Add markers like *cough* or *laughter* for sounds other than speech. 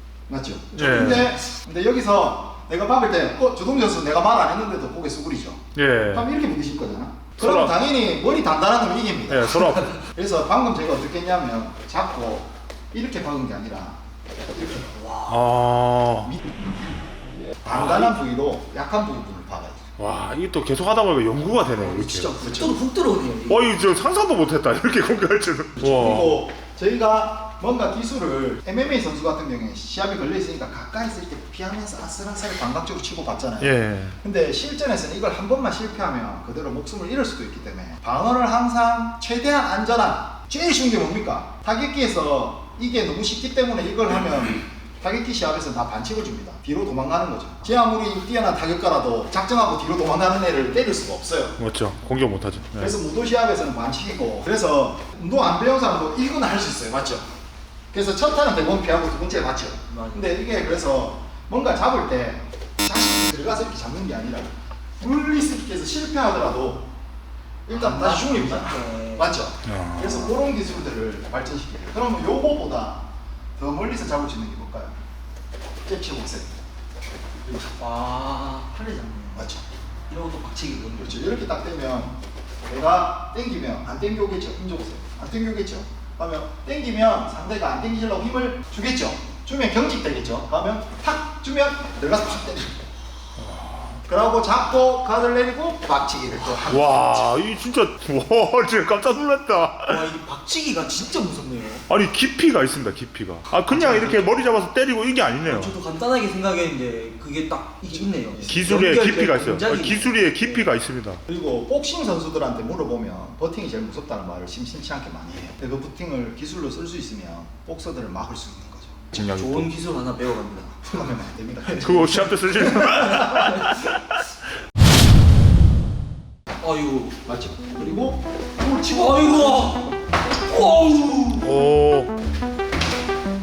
맞죠? 예. 근데 근데 여기서 내가 박을 때 어, 선수 내가 말 안 했는데도 고개 수그리죠. 예. 그럼 이렇게 부딪힐 거잖아. 그럼 서로- 당연히 머리 단단한 놈이 이깁니다. 예, 서로. *laughs* 그래서 방금 제가 어떻게 했냐면 잡고 이렇게 박은 게 아니라 이렇게 아. 단단한 부위로 약한 부분을 박아요. 와, 이게 또 계속 하다 보니까 연구가 되네요, 이렇게. 진짜 훅, 훅 들어오네요. 어, 이거 저 상상도 못 했다. 이렇게 공개할 줄은. 와. 그리고 저희가 뭔가 기술을 MMA 선수 같은 경우에 시합이 걸려 있으니까 가까이서 이렇게 피하면서 아슬아슬 감각적으로 치고 받잖아요. 예. 근데 실전에서는 이걸 한 번만 실패하면 그대로 목숨을 잃을 수도 있기 때문에 방어를 항상 최대한 안전한 제일 쉬운 게 뭡니까? 타격기에서 이게 너무 쉽기 때문에 이걸 하면 타격기 시합에서 다 반칙을 줍니다. 뒤로 도망가는 거죠. 제 아무리 뛰어난 타격가라도 작정하고 뒤로 도망가는 애를 때릴 수가 없어요. 맞죠. 공격 못 하죠. 네. 그래서 무도 시합에서는 반칙이고 그래서 운동 안 배운 사람도 이건 할수 있어요 맞죠? 그래서 첫 타는 대부분 피하고 두 번째 맞죠? 근데 이게 그래서 뭔가 잡을 때 자신이 들어가서 이렇게 잡는 게 아니라 물리스틱에서 실패하더라도 일단 다시 중립이잖아 맞죠. 맞죠? 아. 그래서 그런 기술들을 발전시키게 돼요 그러면 요거보다 더 멀리서 잡을 수 있는 게 잽치 보세요 와 팔을 잡네요. 맞죠? 이런 것도 박치기거든요. 그렇죠. 이렇게 딱 되면 내가 땡기면 안 땡겨오겠죠. 힘 줘 보세요. 안 땡겨오겠죠. 그러면 땡기면 상대가 안 땡기려고 힘을 주겠죠. 주면 경직되겠죠. 그러면 탁 주면 들어가서 팍 때리죠. 그러고 잡고 가드를 내리고 박치기를 또 하는 와, 이 진짜 와, *laughs* 진짜 깜짝 놀랐다. 와 이게 박치기가 진짜 무섭네요. 아니 깊이가 있습니다. 깊이가. 아 그냥 이렇게 머리 잡아서 때리고 이게 아니네요. 저도 간단하게 생각했는데 그게 딱 이게 있네요. 기술의 연결돼 깊이가 있어요. 굉장히 아, 기술의 깊이가 있습니다. 그리고 복싱 선수들한테 물어보면 버팅이 제일 무섭다는 말을 심심치 않게 많이 해요. 근데 그 버팅을 기술로 쓸 수 있으면 복서들을 막을 수 있는 지금 여기 좋은 기술 하나 배워갑니다. 하면 안 됩니다. 그거 시합 때 쓰지 아유 맞지 그리고 골 치고. 아이고. 어우. 오.